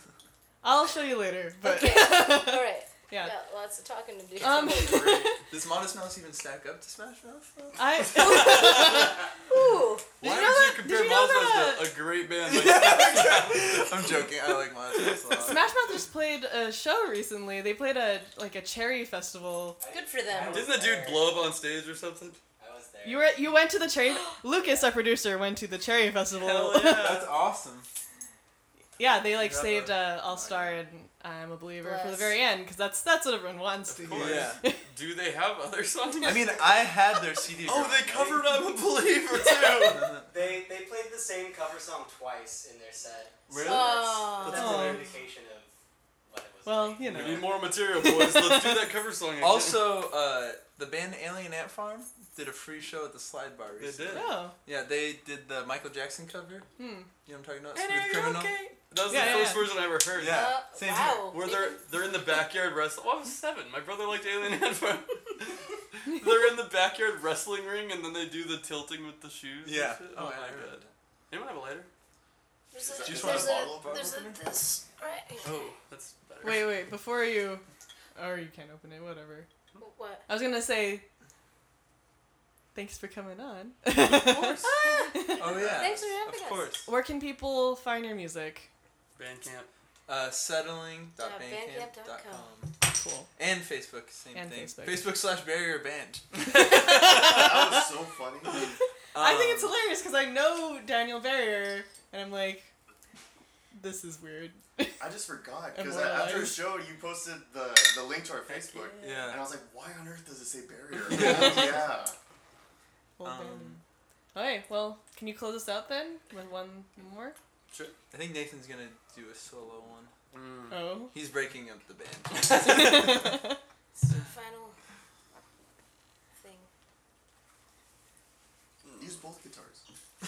I'll show you later, but Okay. All right. yeah. Got lots of talking to do. Um Does Modest Mouse even stack up to Smash Mouth? though? I Ooh. you Why would know you that- compare did you know Mazda that- to a great band like I'm joking. I like Modest Mouse a lot. Smash Mouth just played a show recently. They played a like a cherry festival. Good for them. Didn't the dude blow up on stage or something? I was there. You were you went to the cherry Lucas, our producer, went to the cherry festival. Hell yeah. That's awesome. Yeah, they like Yeah. saved uh, All Star and I'm a Believer for the Bless. very end because that's that's what everyone wants to Of hear. course. Yeah. Do they have other songs? I mean, I had their CD. oh, they growing covered "I'm a Believer" too. up. They they played the same cover song twice in their set. Really? So Aw. that's, that's Aw. an indication of what it was. Well, like. you We need know, more material, boys. Let's do that cover song again. also, uh, the band Alien Ant Farm did a free show at the Slide Bar they recently. did. oh, Yeah, they did the Michael Jackson cover. hmm. You know what I'm talking about? And Smooth are you Criminal. okay? That was Yeah, the yeah, first yeah. version I ever heard. Yeah. Uh, same here. wow. Where they're they're in the backyard wrestling. Oh, I was seven. My brother liked Alien Ant Farm. they're in the backyard wrestling ring, and then they do the tilting with the shoes. and Yeah. shit. Oh, Oh, yeah, I my remember god. Anyone have a lighter? There's Do a, you there's just a, want a bottle of there's bourbon? a this. Right. Oh, that's better. Wait, wait, before you, or you can't open it. Whatever. What? I was gonna say, thanks for coming on. Of course. Uh, Oh yeah. Ah! Thanks for having Of us. course. Where can people find your music? Bandcamp. Uh, settling. dot Dot bandcamp bandcamp dot dot com. com. Cool. And Facebook, same And thing. Facebook. slash barrier band. that was so funny. I think it's Um, hilarious because I know Daniel Barrier, and I'm like, this is weird. I just forgot And because after the realized. show you posted the, the link to our Facebook, Yeah. and I was like, why on earth does it say barrier? yeah. Well, um, Okay, well, can you close us out then with one more? Sure. I think Nathan's gonna do a solo one. Oh. He's breaking up the band. It's the final thing. Use both guitars.